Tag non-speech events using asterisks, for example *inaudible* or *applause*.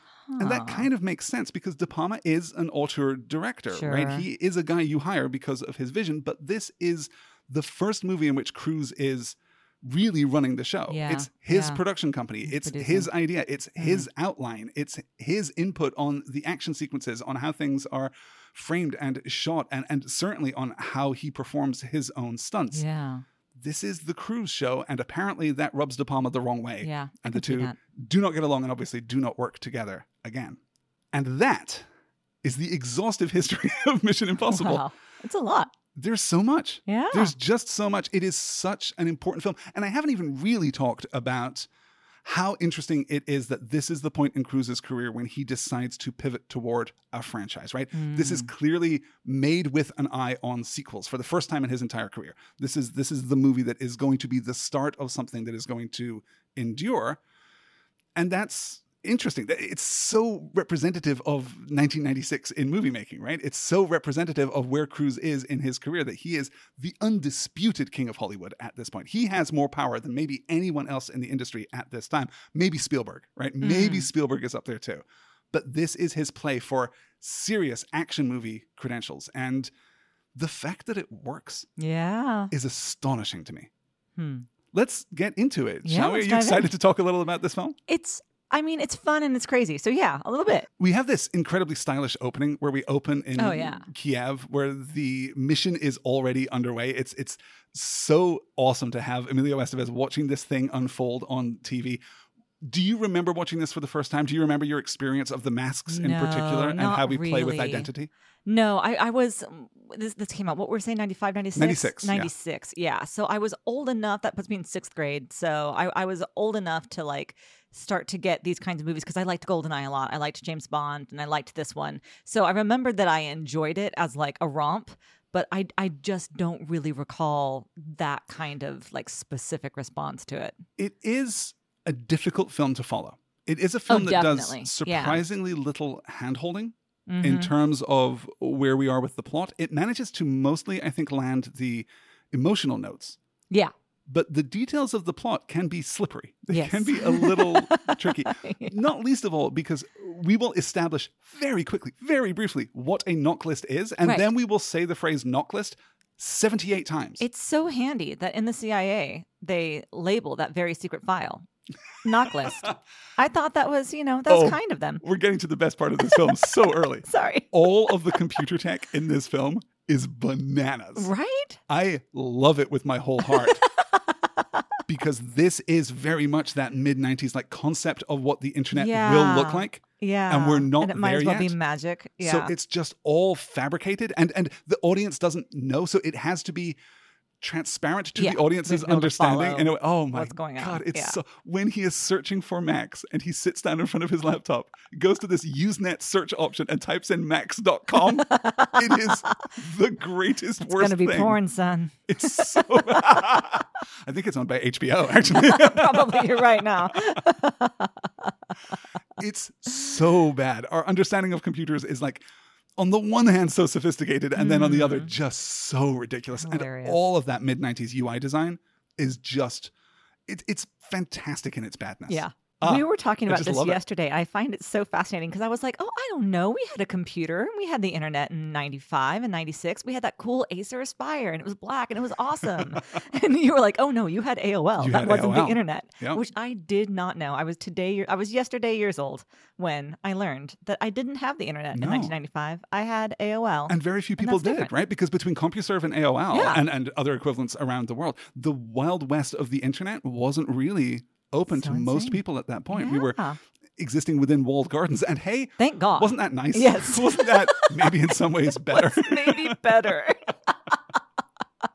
And that kind of makes sense because De Palma is an auteur director, right? He is a guy you hire because of his vision, but this is the first movie in which Cruise is really running the show. Yeah, It's his yeah. production company, it's producing. his idea, it's his outline, it's his input on the action sequences, on how things are framed and shot, and, and certainly on how he performs his own stunts. Yeah. This is the Cruise show, and apparently that rubs De Palma the wrong way Yeah, and the two do not get along and obviously do not work together again. And that is the exhaustive history *laughs* of Mission Impossible. Wow. It's a lot. There's so much. Yeah. There's just so much. It is such an important film. And I haven't even really talked about how interesting it is that this is the point in Cruise's career when he decides to pivot toward a franchise, right? This is hmm. clearly made with an eye on sequels for the first time in his entire career. This is this is the movie that is going to be the start of something that is going to endure. And that's interesting. It's so representative of 1996 in movie making, right? It's so representative of where Cruise is in his career that he is the undisputed king of Hollywood at this point. He has more power than maybe anyone else in the industry at this time. Maybe Spielberg, right? Maybe Spielberg is up there too. But this is his play for serious action movie credentials. And the fact that it works Yeah. is astonishing to me. Hmm. Let's get into it, Yeah, shall we? Are you dive in. excited to talk a little about this film? It's I mean, it's fun and it's crazy. So yeah, a little bit. We have this incredibly stylish opening where we open in Oh, yeah. Kiev, where the mission is already underway. It's it's so awesome to have Emilio Estevez watching this thing unfold on TV. Do you remember watching this for the first time? Do you remember your experience of the masks in No, particular and how we play with identity? No, I, I was, um, this, this came out, what were we saying, 95, 96? 96, yeah. yeah. So I was old enough, that puts me in sixth grade. So I, I was old enough to like start to get these kinds of movies because I liked Goldeneye a lot. I liked James Bond and I liked this one. So I remembered that I enjoyed it as like a romp. But I, I just don't really recall that kind of like specific response to it. It is a difficult film to follow. It is a oh, film that Oh, definitely. does Yeah. surprisingly little hand holding in mm-hmm. terms of where we are with the plot. It manages to mostly, I think, land the emotional notes. Yeah. But the details of the plot can be slippery. *laughs* They Yes. can be a little *laughs* tricky. Not least of all because we will establish very quickly, very briefly, what a knock list is, and Right. then we will say the phrase knock list 78 times. It's so handy that in the CIA they label that very secret file, knock list. *laughs* I thought that was, you know, that's Oh. kind of them. We're getting to the best part of this film so early. Sorry. All of the computer tech in this film is bananas. Right? I love it with my whole heart. *laughs* because this is very much that mid 90s like concept of what the internet will look like. Yeah. And we're not And it might as well yet. be magic. Yeah. So it's just all fabricated and and the audience doesn't know so it has to be transparent to Yeah, the audience's they've been able to understanding and it- oh my what's going on. god it's Yeah. so when he is searching for max and he sits down in front of his laptop goes to this usenet search option and types in max.com *laughs* it is the greatest it's worst gonna be thing porn, son. it's so *laughs* *laughs* i think it's owned by hbo actually Probably you're right now. it's so bad. Our understanding of computers is like, on the one hand, so sophisticated, and then on the other, just so ridiculous. Mm. Hilarious. And all of that mid 90s UI design is just, it, it's fantastic in its badness. Yeah. Ah, we were talking about this love it. yesterday. I find it so fascinating because I was like, oh, I don't know. We had a computer and we had the internet in 95 and 96. We had that cool Acer Aspire and it was black and it was awesome. *laughs* and you were like, oh, no, you had AOL. You that had wasn't AOL. the internet, Yep. which I did not know. I was today, I was yesterday years old when I learned that I didn't have the internet No. in 1995. I had AOL. And very few people did, different. right? Because between CompuServe and AOL Yeah. and, and other equivalents around the world, the wild west of the internet wasn't really open So to most people at that point. We were existing within walled gardens. And hey, Thank God. wasn't that nice? Yes. *laughs* wasn't that maybe in some ways *laughs* better? Maybe better. *laughs*